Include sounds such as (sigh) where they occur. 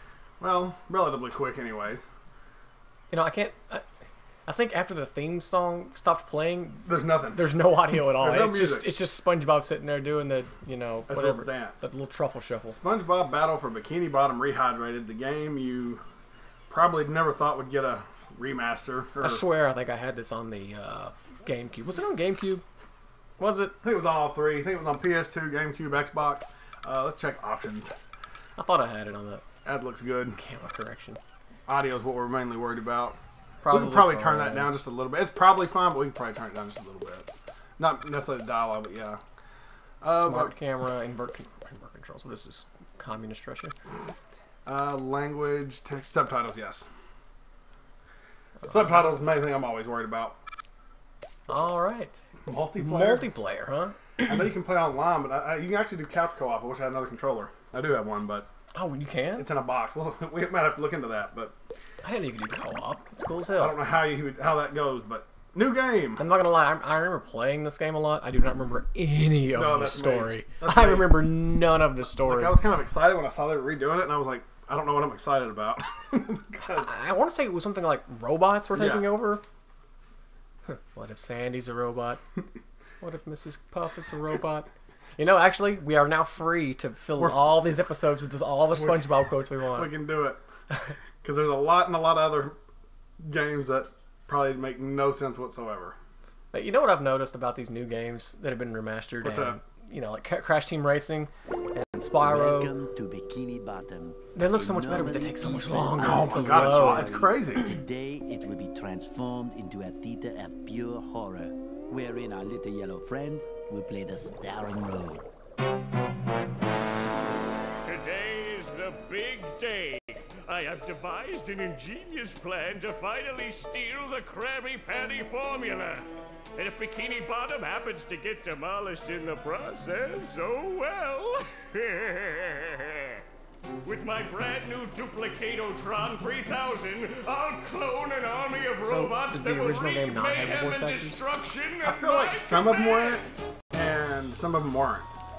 Well, relatively quick anyways. You know, I can't. I, I think after the theme song stopped playing, There's nothing. there's no audio at all. There's no it's just music. it's just SpongeBob sitting there doing the you know That's whatever dance. that little truffle shuffle. SpongeBob Battle for Bikini Bottom Rehydrated, the game you probably never thought would get a remaster. Or, I swear, I think I had this on the uh, GameCube. Was it on GameCube? Was it? I think it was on all three. I think it was on PS2, GameCube, Xbox. Uh, let's check options. I thought I had it on the That looks good. camera correction. Audio is what we're mainly worried about. Probably we can probably turn that down just a little bit. It's probably fine, but we can probably turn it down just a little bit. Not necessarily the dialogue, but yeah. Uh, Smart camera, invert, con- invert controls. What is this? Communist Russia? Uh, language, text, subtitles, yes. Subtitles is the main thing I'm always worried about. All right. Multiplayer. Multiplayer, huh? I know you can play online, but I, I, you can actually do couch co-op. I wish I had another controller. I do have one, but Oh, you can? it's in a box. Well, (laughs) we might have to look into that, but I didn't know you could do co-op. It's cool as hell. I don't know how you would, how that goes. But new game. I'm not gonna lie. I, I remember playing this game a lot. I do not remember any of No, the story. I me. remember none of the story. Like I was kind of excited when I saw they were redoing it, and I was like, I don't know what I'm excited about. 'Cause- (laughs) I want to say it was something like robots were taking Yeah. over. (laughs) What if Sandy's a robot? (laughs) what if Mrs. Puff is a robot? You know, actually, we are now free to fill We're- all these episodes with this, all the (laughs) SpongeBob quotes we want. we can do it because there's a lot and a lot of other games that probably make no sense whatsoever. But you know what I've noticed about these new games that have been remastered? What's and, that? You know, like Crash Team Racing and Spyro. Welcome to Bikini Bottom. They look so much better, but they take so much longer Oh my god, it's, it's crazy. Today it will be transformed into a theater of pure horror, wherein our little yellow friend will play the starring role. Today is the big day. I have devised an ingenious plan to finally steal the Krabby Patty formula. And if Bikini Bottom happens to get demolished in the process, oh well. (laughs) With my brand new Duplicatotron 3000, I'll clone an army of So, robots did that the will original game wreak not have mayhem voice and actors? destruction I feel like some of them were in it, and some of them weren't.